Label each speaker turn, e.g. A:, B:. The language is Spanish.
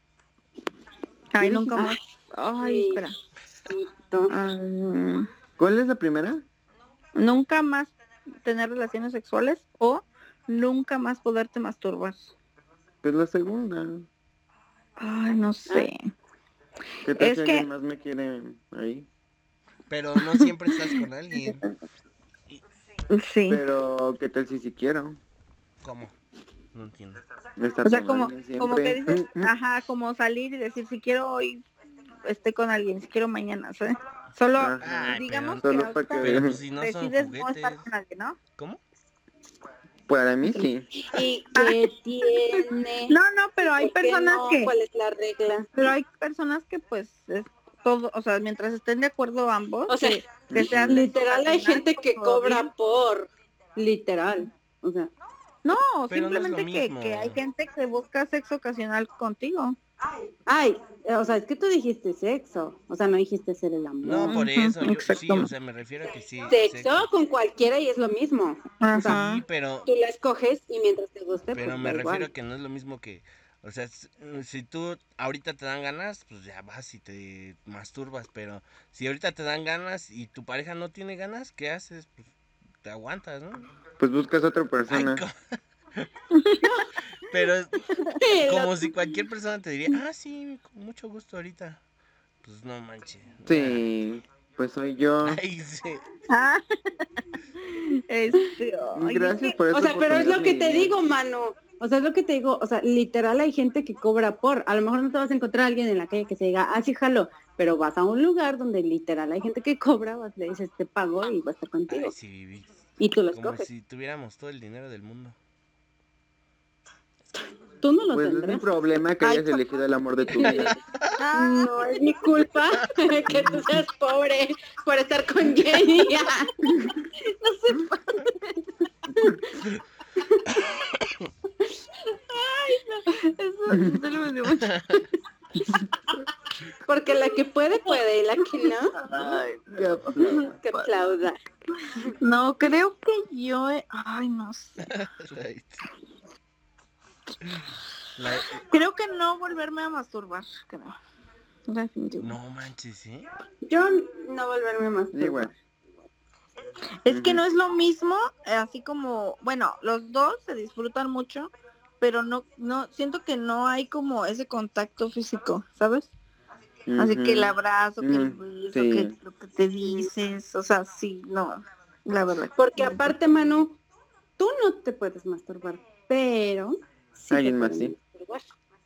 A: Ay, nunca más.
B: Sí.
A: Ay, espera.
B: Exacto.
A: Ah,
C: ¿Cuál es la primera?
A: nunca más tener relaciones sexuales o nunca más poderte masturbar.
C: Pues la segunda.
A: Ay, no sé.
C: ¿Qué tal
A: Es
C: si
A: que-
C: alguien más me quiere ahí?
D: Pero no siempre estás con alguien.
A: Sí.
C: Pero ¿qué tal si si quiero?
D: ¿Cómo? No entiendo.
C: Estar
A: O sea,
C: con
A: como,
C: alguien
A: como que
C: siempre.
A: dices, ah, ajá, como salir y decir, si quiero hoy, esté con alguien, si quiero mañana, ¿sí? Solo,
C: Ajá.
D: Ay,
A: digamos
D: pero-
A: que
C: Ah. Solo
A: ahorita
C: para que-
D: Pero pues si no son
A: decides no
D: juguetes.
A: estar con alguien, ¿no?
D: ¿Cómo?
C: Para mí sí.
B: ¿Y qué tiene?
A: Ah. No, no, pero hay
B: ¿Por qué
A: personas
B: no? pues.
A: que,
B: ¿Cuál es la regla?
A: pero hay personas que pues, es todo, o sea, mientras estén de acuerdo ambos,
B: O sea,
A: que, que sean
B: Literal hay
A: despasionados,
B: gente que
A: todo bien.
B: cobra por literal. O sea,
A: No,
D: Pero no es lo
A: simplemente que,
D: mismo.
A: que hay gente que busca sexo ocasional contigo.
B: ay, eh, o sea, es que tú dijiste sexo, o sea, no dijiste ser el amor.
D: No, por
A: Ujú,
D: eso, yo, sí, o
A: exactamente.
D: sea, me refiero a que sí.
B: Sexo con cualquiera y es lo mismo.
D: Pues Sí, pero
B: Tú la escoges y mientras te guste,
D: Pero
B: pues,
D: me
B: da igual.
D: refiero a que no es lo mismo que, o sea, s- si tú ahorita te dan ganas, pues ya vas y te masturbas, pero si ahorita te dan ganas y tu pareja no tiene ganas, ¿qué haces? Pues te aguantas, ¿no?
C: Pues buscas otra
D: Ay,
C: persona.
D: co- pero es como si cualquier persona te diría, ah, sí, con mucho gusto ahorita. Pues no manches. o sea,
C: Sí, pues soy yo.
D: Ay, sí.
A: Ah, este, ay,
C: Gracias
A: es que-
C: por esa
B: O sea, pero es lo que
C: oportunidad,
B: te
C: niña.
B: digo, mano. O sea, es lo que te digo. O sea, literal hay gente que cobra por. A lo mejor no te vas a encontrar a alguien en la calle que se diga, ah, sí, jalo. Pero vas a un lugar donde literal hay gente que cobra, vas, le dices, te pago y va a estar contigo.
D: Ay, sí, Vivi,
B: Y tú lo
D: Como
B: escoges.
D: si tuviéramos todo el dinero del mundo.
B: Tú no lo
C: Pues es un
B: tendrás.
C: problema que
B: Ay,
C: hayas elegido el amor de tu vida.
A: ah,
B: No, es mi culpa que tú seas pobre por estar con Jenny.
A: eso- eso lo me dio mucho.
B: Porque la que puede, puede. Y la que no,
C: Ay, qué aplauso.
B: que aplauda.
A: No, creo que yo, he- ay, no sé.
D: Ay, sí. La- eh,
A: Creo que no volverme a masturbar, creo. Definitivo.
D: no manches, ¿eh?
B: Yo no volverme más.
C: Sí, güey.
A: Es que
C: Ujú.
A: no es lo mismo, eh, así como, bueno, los dos se disfrutan mucho, pero no, no, siento que no hay como ese contacto físico, ¿sabes? Así que el abrazo, que el
C: Ujú, Mm,
A: beso,
C: sí.
A: que lo que te dices, o sea, sí, no, la verdad.
B: Porque aparte, Manu, tú no te puedes masturbar, pero sí te
C: Alguien más,
B: pueden
C: sí.
B: masturbar.